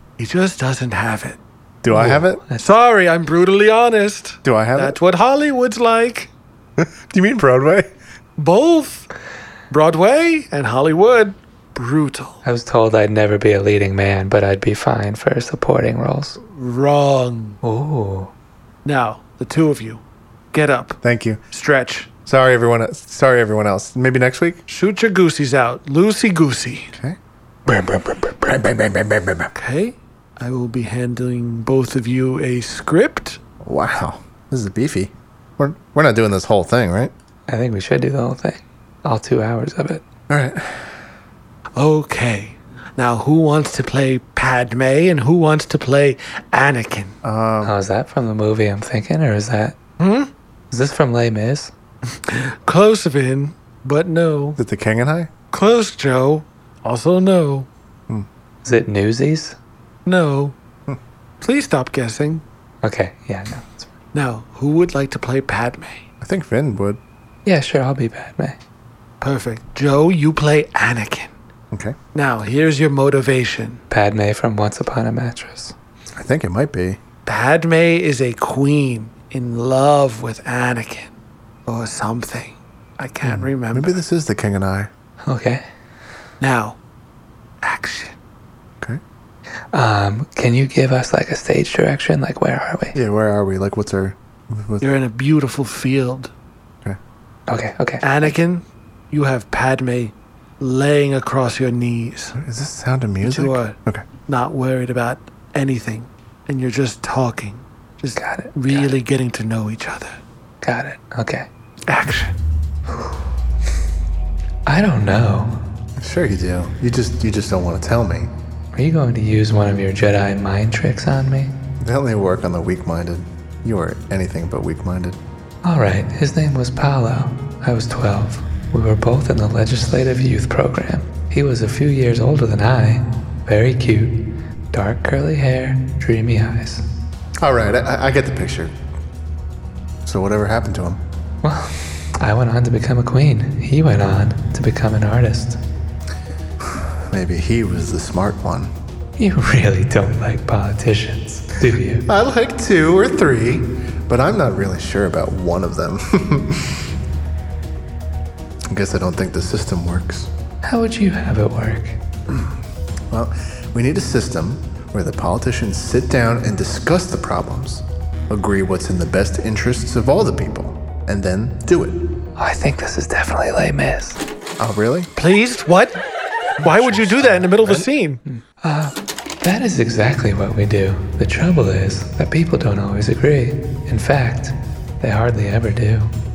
He just doesn't have it. Do I have it? Sorry, I'm brutally honest. Do I have That's it? what Hollywood's like. Do you mean Broadway? Both Broadway and Hollywood. Brutal. I was told I'd never be a leading man, but I'd be fine for supporting roles. Wrong. Ooh. Now, the two of you, get up, Thank you. stretch, Sorry, everyone. Sorry, everyone else. Maybe next week. shoot your goosies out, loosey goosey. Bam, bam, bam, bam, bam, bam, bam, bam, bam, bam, bam. Okay? I will be handling both of you a script. Wow, this is beefy. We're we're not doing this whole thing, right? I think we should do the whole thing. All two hours of it. All right. Okay. Now, who wants to play Padme and who wants to play Anakin? oh, is that from the movie I'm thinking, or is that? Hmm? Is this from Les Mis? Close, Vin, but no. Is it the King and I? Close, Joe. Also, no. Is it Newsies? No. Please stop guessing. Okay, yeah, no. it's- Now, who would like to play Padme? I think Finn would. Yeah, sure, I'll be Padme. Perfect. Joe, you play Anakin. Okay. Now, here's your motivation Padme from Once Upon a Mattress. I think it might be. Padme is a queen in love with Anakin or something. I can't remember. Hmm. Maybe this is the King and I. Okay. Now, action. Okay. Um, can you give us like a stage direction? Like, where are we? Yeah. Where are we? Like, what's our? What's, You're in a beautiful field. Okay, okay. Anakin, you have Padme laying across your knees, is this sound of music? Sure. Okay. not worried about anything, and you're just talking, just Got it, got really getting to know each other. Got it. Okay. Action. I don't know. Sure you do. You just you just don't want to tell me. Are you going to use one of your Jedi mind tricks on me? They only work on the weak-minded. You are anything but weak-minded. All right, his name was Paolo. I was 12. We were both in the legislative youth program. He was a few years older than I, very cute, dark curly hair, dreamy eyes. All right, I, I get the picture. So whatever happened to him? Well, I went on to become a queen. He went on to become an artist. Maybe he was the smart one. You really don't like politicians, do you? I like two or three, but I'm not really sure about one of them. I guess I don't think the system works. How would you have it work? Well, we need a system where the politicians sit down and discuss the problems, agree what's in the best interests of all the people, and then do it. Oh, I think this is definitely Les Mis. Oh, really? Please? What? Why would you do that in the middle of a Hmm. scene? That is exactly what we do. The trouble is that people don't always agree. In fact, they hardly ever do.